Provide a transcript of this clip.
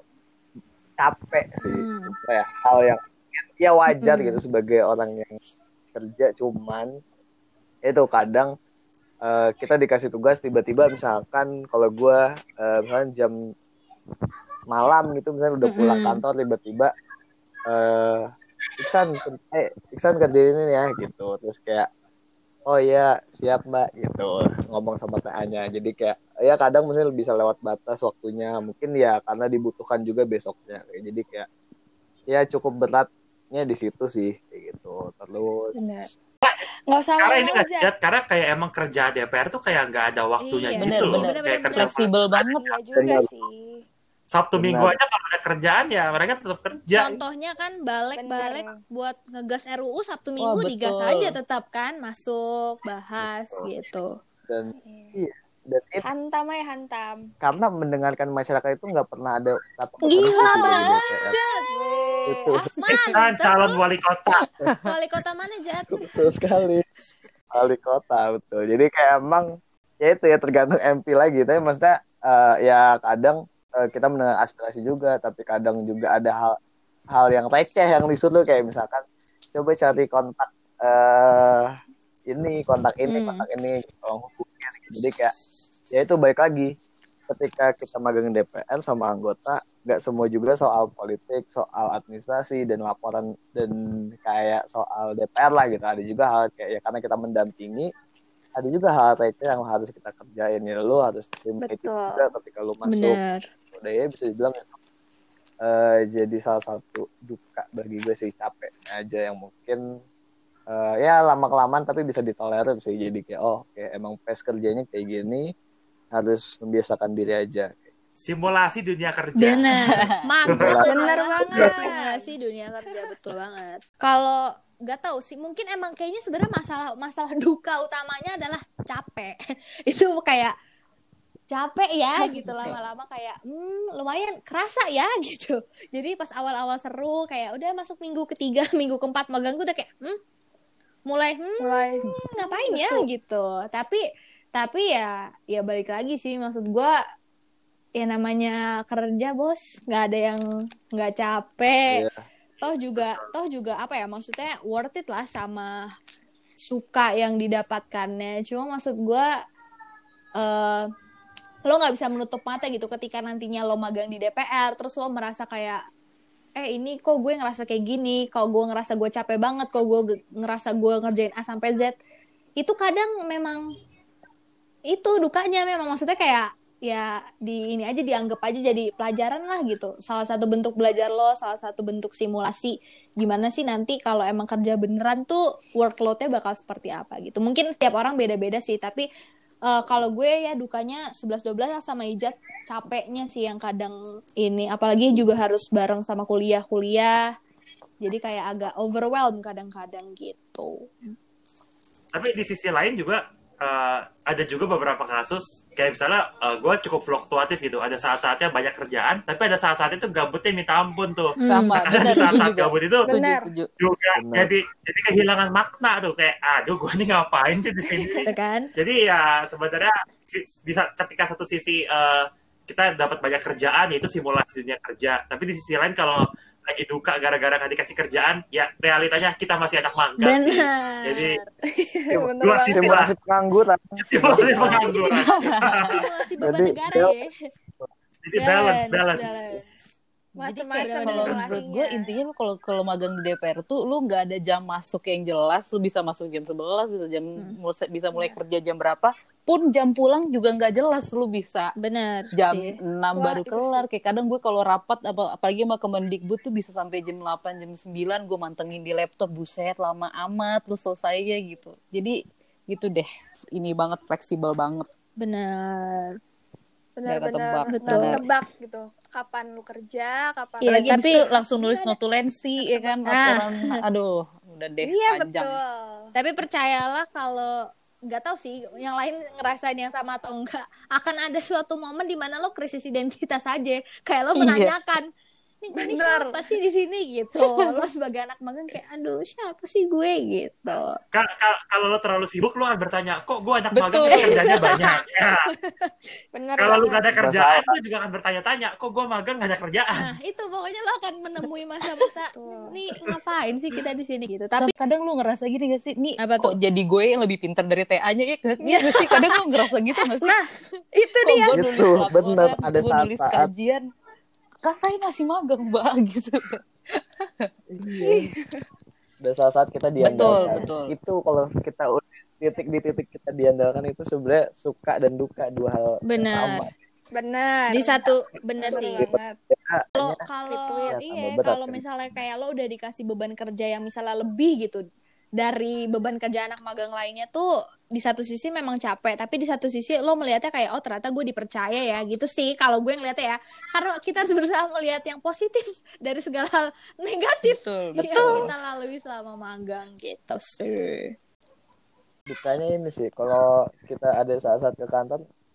capek sih Hmm. Ya hal yang ya wajar Mm-mm. gitu sebagai orang yang kerja cuman itu kadang eh, kita dikasih tugas tiba-tiba misalkan kalau gue eh, misalkan jam malam gitu misalnya udah pulang Mm-mm. kantor tiba-tiba eh Iksan eh Iksan kerjain ini ya gitu terus kayak oh iya siap mbak gitu ngomong sama TA-nya jadi kayak ya kadang misalnya bisa lewat batas waktunya mungkin ya karena dibutuhkan juga besoknya kayak jadi kayak ya cukup beratnya di situ sih kayak gitu terus Benar. Nggak usah Karena ini nggak aja. jat, karena kayak emang kerja DPR tuh kayak nggak ada waktunya Iya, gitu loh. bener, Kayak bener, kerja Fleksibel banget. Iya juga sih. Sabtu Benar. Minggu aja kalau ada kerjaan ya mereka tetap kerja. Contohnya kan balik-balik buat ngegas RUU Sabtu Minggu betul. digas aja tetap kan masuk bahas Betul. gitu. dan Iya. dan itu Hantam aja hantam. karena mendengarkan masyarakat itu nggak pernah ada kata Gila banget. DPR. Weh, Itu. asik. Kan calon wali kota. Wali kota mana Jat? betul sekali wali kota betul jadi kayak emang ya itu ya tergantung MP lagi tapi maksudnya eh, ya kadang eh, kita mendengar aspirasi juga tapi kadang juga ada hal hal yang receh yang disuruh kayak misalkan coba cari kontak eh ini kontak ini Hmm. kontak ini tolong hubungin jadi kayak ya itu baik lagi. Ketika kita magang DPR sama anggota nggak semua juga soal politik soal administrasi dan laporan dan kayak soal DPR lah gitu. Ada juga hal kayak ya karena kita mendampingi ada juga hal receh yang harus kita kerjain. Ya lu harus terima itu juga ketika lu masuk. Bener. Udah ya bisa dibilang eh, jadi salah satu duka bagi gue sih capek aja yang mungkin eh, ya lama kelamaan tapi bisa ditolerir sih jadi kayak oh kayak emang pace kerjanya kayak gini harus membiasakan diri aja Simulasi dunia kerja. Bener. Mantap. Bener banget. Simulasi dunia kerja betul banget. Kalau nggak tahu sih, mungkin emang kayaknya sebenarnya masalah masalah duka utamanya adalah capek. Itu kayak capek ya gitu lama-lama kayak hmm, lumayan kerasa ya gitu. Jadi pas awal-awal seru kayak udah masuk minggu ketiga, minggu keempat magang tuh udah kayak hmm, mulai hmm, Mulai. ngapain ya? gitu. Tapi tapi ya ya balik lagi sih maksud gua ya namanya kerja bos. Nggak ada yang nggak capek. Iya. toh juga toh juga apa ya maksudnya worth it lah sama suka yang didapatkannya. Cuma maksud gua eh lo nggak bisa menutup mata gitu ketika nantinya lo magang di DPR terus lo merasa kayak eh ini kok gue ngerasa kayak gini kok gue ngerasa gue capek banget kok gue ge- ngerasa gue ngerjain A sampai Z. Itu kadang memang itu dukanya memang maksudnya kayak ya di ini aja dianggap aja jadi pelajaran lah gitu. Salah satu bentuk belajar lo salah satu bentuk simulasi gimana sih nanti kalau emang kerja beneran tuh workloadnya bakal seperti apa gitu. Mungkin setiap orang beda-beda sih tapi eh, kalau gue ya dukanya 11-12 lah sama Ijat. Capeknya sih yang kadang ini. Apalagi juga harus bareng sama kuliah-kuliah. Jadi kayak agak overwhelm kadang-kadang gitu. Tapi di sisi lain juga eh, ada juga beberapa kasus kayak misalnya gue cukup fluktuatif gitu. Ada saat-saatnya banyak kerjaan, tapi ada saat-saatnya tuh gabutnya minta ampun tuh. Sama, Karena benar di saat-saat gabut itu setuju. juga Benar. jadi jadi kehilangan makna tuh kayak aduh gue ini ngapain sih di sini. Gitu kan? Jadi ya sebenarnya si- di sa- ketika satu sisi eh, kita dapat banyak kerjaan ya itu simulasi dunia kerja. Tapi di sisi lain kalau lagi duka gara-gara nggak dikasih kerjaan, ya realitanya kita masih anak. Benar. Jadi Bener dua sisi lah Simulasi pengangguran. simulasi pengangguran. Simulasi beban Jadi, negara ya. Jadi balance, balance. Jadi Macem-macem kayak kalau menurut gue intinya lu kalau kalau magang di DPR tuh lu nggak ada jam masuk yang jelas, lu bisa masuk jam 11, bisa jam mulai bisa mulai kerja jam berapa, pun jam pulang juga nggak jelas lu bisa Benar jam sih. 6 Wah, baru kelar. Kayak kadang gue kalau rapat apa apalagi sama Kemendikbud tuh bisa sampai jam 8, jam 9 gue mantengin di laptop buset lama amat lu selesainya gitu. Jadi gitu deh. Ini banget fleksibel banget. Benar. Benar-benar nggak ketebak gitu. Kapan lu kerja, kapan Iya, Apalagi tapi- itu langsung nulis notulensi ya kan Ah. laporan. Aduh, udah deh Iya panjang. betul. Tapi percayalah kalau nggak tahu sih yang lain ngerasain yang sama atau enggak akan ada suatu momen di mana lo krisis identitas aja kayak lo Iya. Nih gue nih siapa sih di sini gitu lo sebagai anak magang kayak aduh siapa sih gue gitu Ka- ka- kalau lo terlalu sibuk lo akan bertanya kok gue anak Betul. magang tapi kerjanya banyak Ya. Bener kalau lo gak ada kerjaan lo juga akan bertanya-tanya kok gue magang gak ada kerjaan nah itu pokoknya lo akan menemui masa-masa nih ngapain sih kita di sini gitu tapi kadang lu ngerasa gini gak sih? Nih Apa kok tuh? jadi gue yang lebih pintar dari TA-nya ya? Iya gak sih? Kadang lu ngerasa gitu gak sih? Nah, itu dia. gue Gitu, bener. Ada saat-saat. kajian. Kan saya masih magang, Mbak, gitu. Ada saat-saat kita diandalkan. betul. Itu kalau kita udah titik di titik kita diandalkan itu sebenarnya suka dan duka dua hal yang Benar. sama. Benar. di satu bener Bener sih kalau kalau Ya, iya tambah berat kalau kan. misalnya kayak lo udah dikasih beban kerja yang misalnya lebih gitu dari beban kerja anak magang lainnya tuh di satu sisi memang capek tapi di satu sisi lo melihatnya kayak oh ternyata gue dipercaya ya gitu sih kalau gue ngeliatnya ya karena kita harus berusaha melihat yang positif dari segala hal negatif Betul, yang kita lalui selama magang gitu sih Dukanya ini sih kalau kita ada saat-saat ke kantor